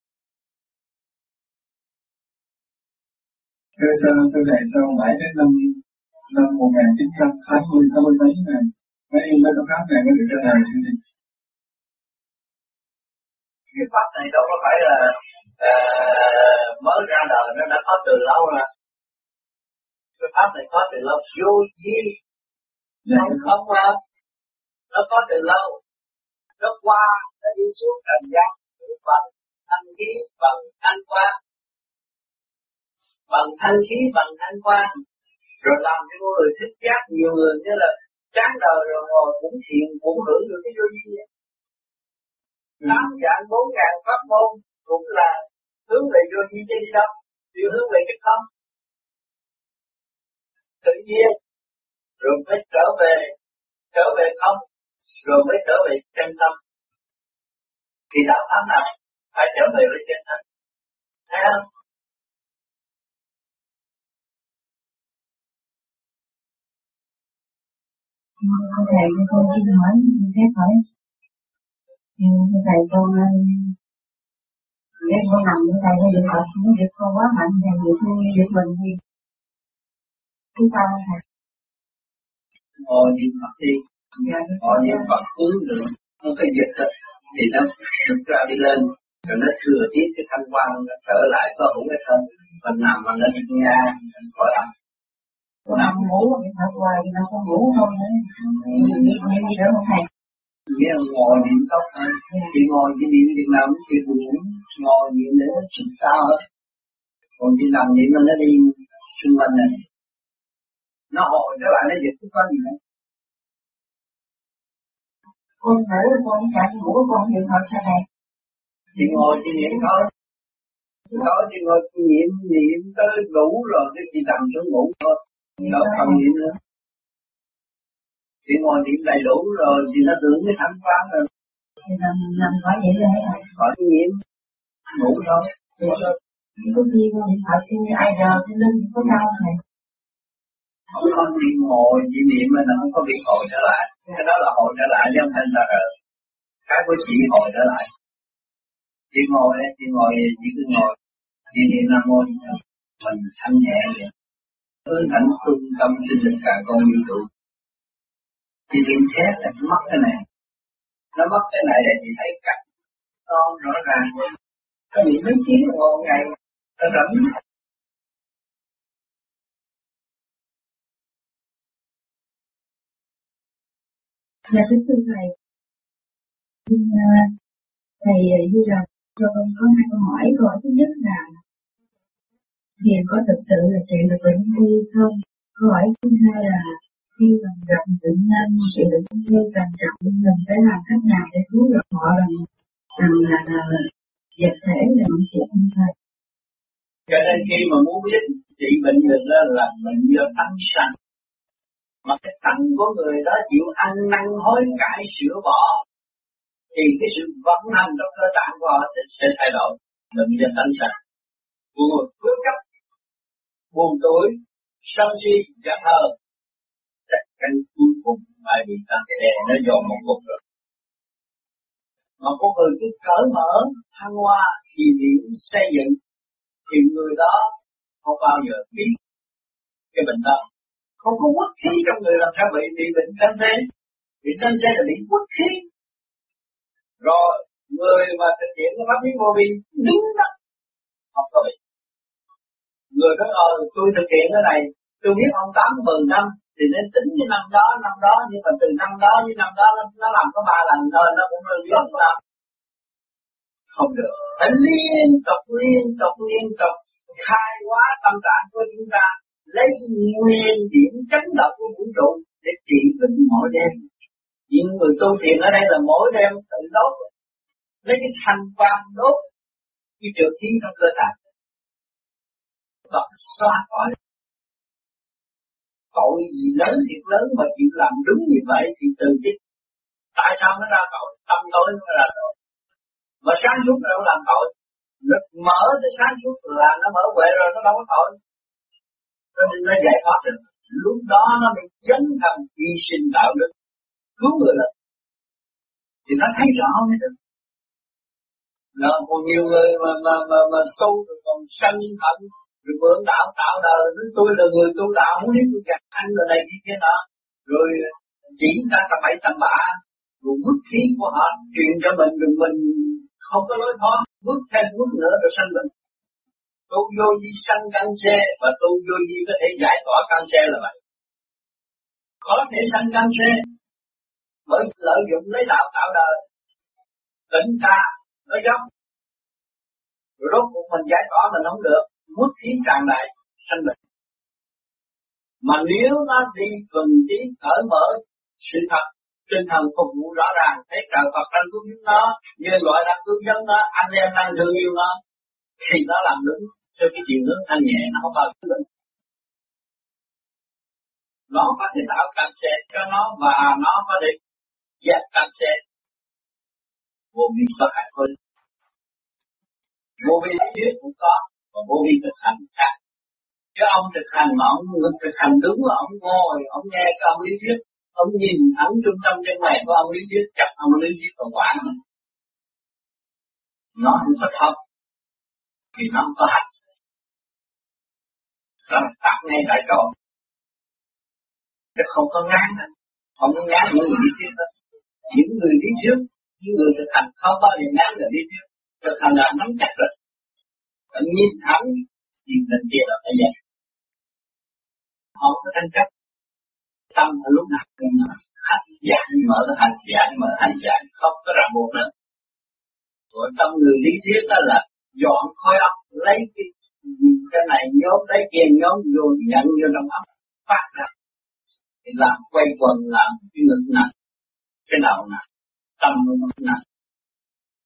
Thưa sao thưa thầy sau mãi đến năm năm 1960 60 mấy này mấy mới cái pháp này mới được ra đời cái pháp này đâu có phải là uh, mới ra đời nó đã có từ lâu rồi. Cái pháp này có từ lâu. Vô vi Dạ. không mà nó có từ lâu. Nó qua nó đi xuống trần gian. Bằng thanh khí bằng thanh quan bằng thanh khí bằng thanh quan rồi làm cho người thích giác. Nhiều người như là chán đời rồi ngồi cũng thiền cũng hưởng được cái vô vậy tám dạng bốn ngàn pháp môn cũng là hướng về vô vi chứ đi đâu đều hướng về cái không tự nhiên rồi mới trở về trở về không rồi mới trở về chân tâm. Thì đạo pháp nào phải trở về với chân tâm. Thấy không? Thầy cho con xin hỏi phép hỏi nhưng thầy con để con nằm với thầy hay được học những việc con quá mạnh thầy việc việc mình thì cái sao thầy ngồi niệm Phật đi. Ngồi niệm Phật hướng lượng không phải dịch thì nó xuất ra đi lên. Rồi nó thừa tiếp cái thanh quan nó trở lại có hữu cái thân. Mình nằm mà nó nha mình khỏi làm con nằm ngủ thì thật hoài thì nó không ngủ nữa niệm niệm gì nữa không thầy nghĩa là ngồi niệm tốt hơn chỉ ngồi chỉ niệm việc nào chỉ buồn ngồi niệm để nó sức sao hết. Còn chỉ nằm niệm mà nó đi xung quanh này. Nó hồi trở lại nó dịch có gì nữa con thử con chạy ngủ con niệm Phật sao thầy chỉ ngồi chỉ niệm thôi. Đó chỉ ngồi niệm niệm tới đủ rồi cái chỉ nằm xuống ngủ thôi. Đó không niệm nữa chỉ ngồi niệm đầy đủ rồi thì nó tưởng cái thanh quan rồi thì nằm nằm khỏi vậy rồi khỏi niệm ngủ thôi. Có khi con niệm Phật xin ai rờ cái lưng có đau thầy không có đi ngồi chỉ niệm mà nó không có bị hồi trở lại. Cái đó là hồi trở lại chứ không phải là cái của chị hồi trở lại. Chị ngồi đấy chị ngồi chị cứ ngồi. Chị niệm nam mô mình thanh nhẹ vậy. Hướng ảnh trung tâm sinh lực cả con vũ trụ thì điện xét là nó mất cái này nó mất cái này là chị thấy cắt, con rõ ràng có những mấy tiếng đồng hồ ngày nó rẫm Dạ kính thưa thầy, xin Thầy như là cho con có hai câu hỏi. Câu hỏi thứ nhất là thiền có thực sự là trị được bệnh ung thư không? Câu hỏi thứ hai là khi mà gặp tự nhân trị bệnh ung trầm trọng mình phải làm cách nào để cứu được họ rằng rằng là, là, vật thể là một sự không thật Cho nên khi mà muốn biết trị bệnh được đó là bệnh do tâm sanh. Mà cái tâm của người đó chịu ăn năn hối cải sửa bỏ thì cái sự vận hành trong cơ tạng của họ sẽ thay đổi bệnh do tâm sanh. Người cuối cấp buồn tuổi, sân si, giận hờn, tất cuối cùng phải bị tăng xe nó dồn một cục rồi. Mà có người cứ cởi mở, thăng hoa, thì điểm xây dựng, thì người đó không bao giờ biết cái bệnh đó. Không có quốc khí trong người làm sao bị bị bệnh tâm thế. Bị tâm thế là bị quốc khí. Rồi người mà thực hiện cái pháp lý vô vi đứng đó không có bị người nói ờ tôi thực hiện cái này tôi biết ông tám mừng năm thì nên tính cái năm đó năm đó nhưng mà từ năm đó với năm đó nó, làm có ba lần thôi nó cũng hơi biết năm không được. Phải liên tục liên tục liên tục khai hóa tâm trạng của chúng ta lấy nguyên điểm chấn động của vũ trụ để trị bệnh mỗi đêm. Những người tu thiền ở đây là mỗi đêm tự đốt lấy cái thanh quan đốt cái trượt khí trong cơ thể. Phật xóa khỏi tội gì lớn thiệt lớn mà chịu làm đúng như vậy thì từ chứ tại sao nó ra tội? Tâm tối nó ra tội. Mà sáng suốt nó làm tội. Nó mở tới sáng suốt là nó mở huệ rồi nó đâu có tội. Cho nên nó giải thoát được. Lúc đó nó mới dấn thân hy sinh đạo đức cứu người lực thì nó thấy rõ mới được. Nó còn nhiều người mà mà mà, mà sâu rồi còn sân hận rồi mượn đạo tạo đời nói tôi là người tu đạo, muốn biết tôi gặp anh là này như thế nọ. Rồi ờ, chỉ ta tầm bậy tầm bạ, rồi bước khí của họ, truyền cho mình, rồi mình không có lối thoát, bước thêm bước nữa rồi sanh bệnh. Tu vô di sanh căn xe, và tu vô di có thể giải tỏa căn xe là vậy. Có thể sanh căn xe, bởi lợi dụng lấy đạo tạo đời. Tỉnh ta, nó dốc. Rồi rốt cuộc mình giải tỏa mình không được mất khí tràn đầy sanh bệnh. Mà nếu nó đi thuần trí cởi mở, sự thật, tinh thần phục vụ rõ ràng, thấy trời Phật đang cứu giúp nó nhân loại đang cứu giúp nó anh em đang thương yêu nó, thì nó làm đúng cho cái chiều nước thanh nhẹ, nó không bao giờ bệnh. Nó có thể tạo cảm xe cho nó và nó có thể dẹp cancer. Vô vi có hại hơn vô vi lý cũng có còn vô vi thực hành khác chứ ông thực hành mà ông thực hành đúng là ông ngồi, ông nghe cái ông lý thuyết. Ông nhìn thẳng trung tâm chân mày của ông lý thuyết chắc ông lý thuyết còn quản mình. Nó không có thật, thì nó không có hạnh đó là tắt ngay tại chỗ. Chứ không có ngán không có ngán những người lý thuyết đó. Những người lý thuyết, những người thực hành, không bao giờ ngán người lý thuyết. Thực hành là nắm chắc rồi bạn nhìn thẳng thì mình kia là phải vậy không có tranh chấp. Tâm là lúc nào cũng hành giải mở, hành giải mở, hành giải không có ràng buộc nữa. Của tâm người lý thuyết đó là dọn khói óc lấy cái cái này nhóm lấy kia nhóm vô nhận vô trong óc phát ra. Thì làm quay quần, làm cái ngực nặng, cái đầu nặng, tâm nó nặng